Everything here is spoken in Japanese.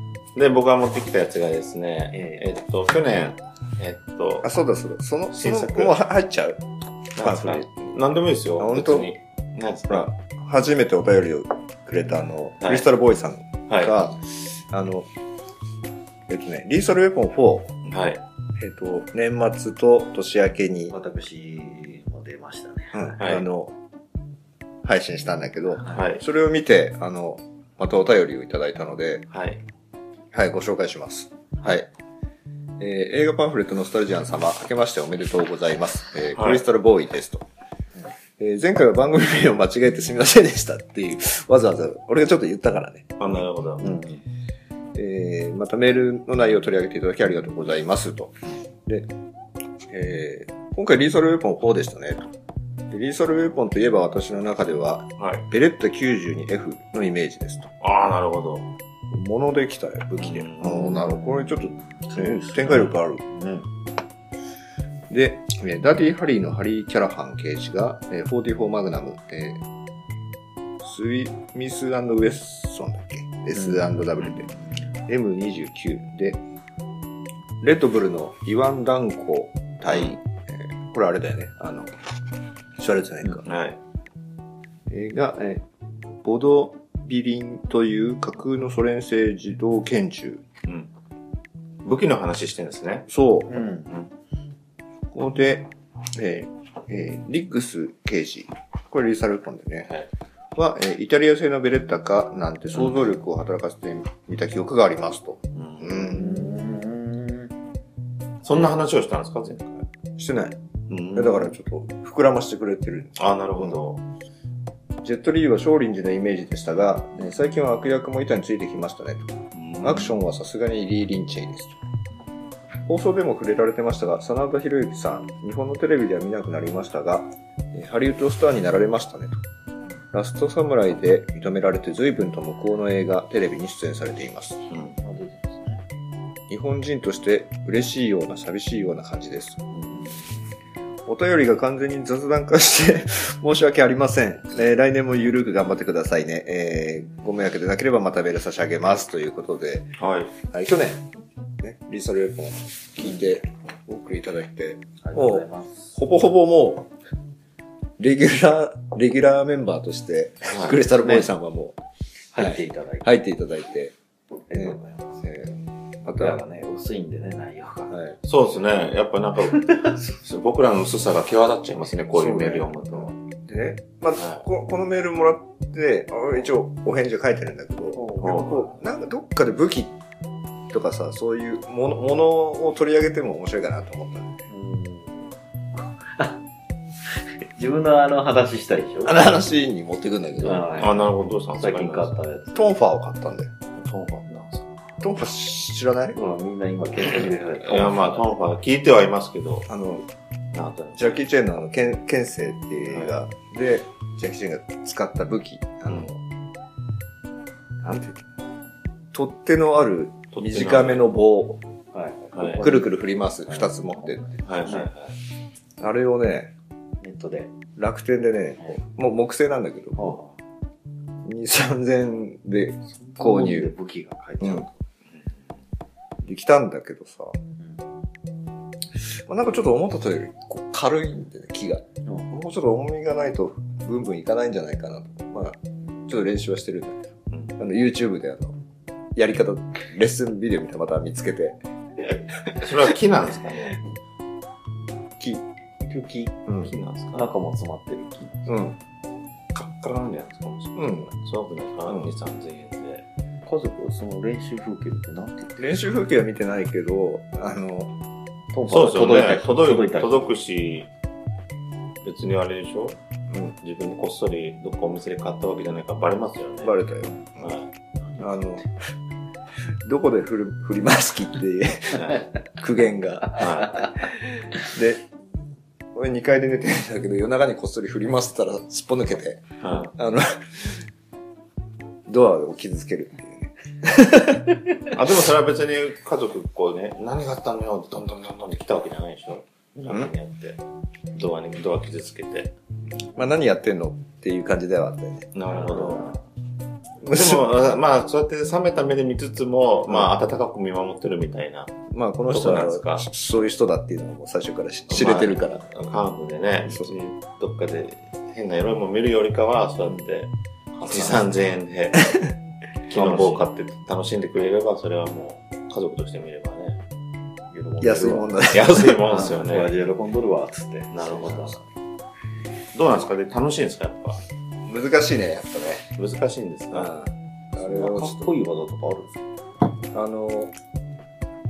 で、僕が持ってきたやつがですね、ええっと、去年、えっとあ、そうだそうだそのそ新の作もう入っちゃうなんですかパンフ何でもいいですよ。あ本当別に。何ですほらか初めてお便りをくれたあの、クリスタルボーイさんはい。が、あの、えっとね、リーサルウェポン4、はい。えっと、年末と年明けに、私も出ましたね。うんはいあの、配信したんだけど、はい。それを見て、あの、またお便りをいただいたので、はい。はい、ご紹介します。はい。えー映画パンフレットノスタルジアン様、明けましておめでとうございます。えーはいクリスタルボーイですと。えー前回は番組名を間違えてすみませんでしたっていう、わざわざ、俺がちょっと言ったからね。あ、なるほど。うんえーまたメールの内容を取り上げていただきありがとうございますと。で、えー今回リーサルウェポン4でしたねと。でリーサルウェポンといえば私の中では、はい。ベレッタ 92F のイメージですと。ああ、なるほど。物できたよ、武器で。うんおーなるほど。これちょっと、そうですね展開力ある。うん。で、えーダディ・ハリーのハリー・キャラハン刑事が、えー44マグナム、えースイミス・ウェッソンだっけ ?S&W で、M29 で、レッドブルのイワン・ダンコ対、えーこれあれだよね、あの、シュワルツェネッガーはい。えーが、えーボドビリンという架空のソ連製自動拳銃。うん。武器の話してんですね。そう、うん。ここで、えーえーリックス刑事、これリーサルトンでね、はい。は、えーイタリア製のベレッタかなんて想像力を働かせてみた記憶がありますと。うん。ん。そんな話をしたんですか前回。してない。うんだから、ちょっと膨らましてくれてる。ああ、なるほど。ジェットリーは少林寺のイメージでしたが、えー最近は悪役も板についてきましたねと。アクション。ョンはさすがにリー・リンチェイですと。放送でも触れられてましたが、真田広之さん、日本のテレビでは見なくなりましたが、えーハリウッドスターになられましたねと。ラストサムライで認められて随分と向こうの映画、テレビに出演されています。うん日本人として嬉しいような寂しいような感じです。お便りが完全に雑談化して 申し訳ありません。えー来年もゆるく頑張ってくださいね。えーご迷惑でなければまたベル差し上げます。ということで、はい。はい、去年、ね、リーサルエポン聞いてお送りいただいて、ありがとうございます。ほぼほぼもう、レギュラー、レギュラーメンバーとして、はいクリスタルボーイさんはもう入っていただいて。入っていただいて、ありがとうございます。えーま僕らがた、ね、薄いんでね、内容が。はい、 そうですね。やっぱなんか、僕らの薄さが際立っちゃいますね、こういうメール読むと。ででね、まあ、はいここのメールもらって、あ一応お返事は書いてるんだけど、おなんかこう、なんかどっかで武器とかさ、そういうものものを取り上げても面白いかなと思ったんで。 自分のあの話したいでしょあの話に持ってくんだけど、あ、あなるほど、どうしたんです最か近買ったやトンファーを買ったんだよ。トンファなんですトンファー知らないつ。うん、みんな今検索できないかいや、まあ、トンファ聞いてはいますけど、あの、なんかねジャッキー・チェンのあの、けん、剣聖っていう映画で、ジャッキー・チェンが使った武器、あの、なんていうの取っ手のある短めの棒をはい。はいくるくる振ります。二つ持ってって。はいはいはい。あれをね、ネットで。楽天でね、もう木製なんだけど、は2、3000であ購入。武器が書いてある。できたんだけどさ、まあ、なんかちょっと思ったとよりこう軽いんでね、木が。うんもうちょっと重みがないと、ブンブンいかないんじゃないかなと。まあ、ちょっと練習はしてるんだけど、あの、YouTube であの、やり方、レッスンビデオみたいなのまた見つけて、それは木なんですかね木、うん木、うん、木なんですか中も詰まってる木。うん、カッカラなんじゃないですかもしれない。うん。すごくなんか、2、3000円で。家族はその練習風景ってなんて言ってる練習風景は見てないけど、あの、トンそうですよ届いたねり。届届いいたたりり届くし、別にあれでしょうん、自分でこっそりどっかお店で買ったわけじゃないからバレますよね。バレたよ。はいあの、どこで振る振りますきっていうはい苦言が。はで、俺2階で寝てるんだけど、夜中にこっそり振りますったらすっぽ抜けて、いはいあの、ドアを傷つけるっていうね。あ、でもそれは別に家族こうね、何があったのよってどんどんどんどんって来たわけじゃないでしょ。なんかやって、ドアに、ドア傷つけて。まあ何やってんのっていう感じではあったよね。なるほど。で娘も、あまあ、そうやって冷めた目で見つつも、まあ、温かく見守ってるみたいな。まあこの人どこなんですかはそういう人だっていうのはもう最初から知知れてるから。まあ。韓国でね、そうそうどっかで変なエロいもん見るよりかは、そうやって、8、3000円 で、木の棒買って楽しんでくれれば、それはもう、家族として見ればね。安いもんだね。安いもんですよ あね。親父喜んどるわ、つって。なるほどどうなんですかね楽しいんですかやっぱ。難しいね、やっ難しいんですぱかね。あれなんをかちかょっっとこいい技とかあるんですかあの、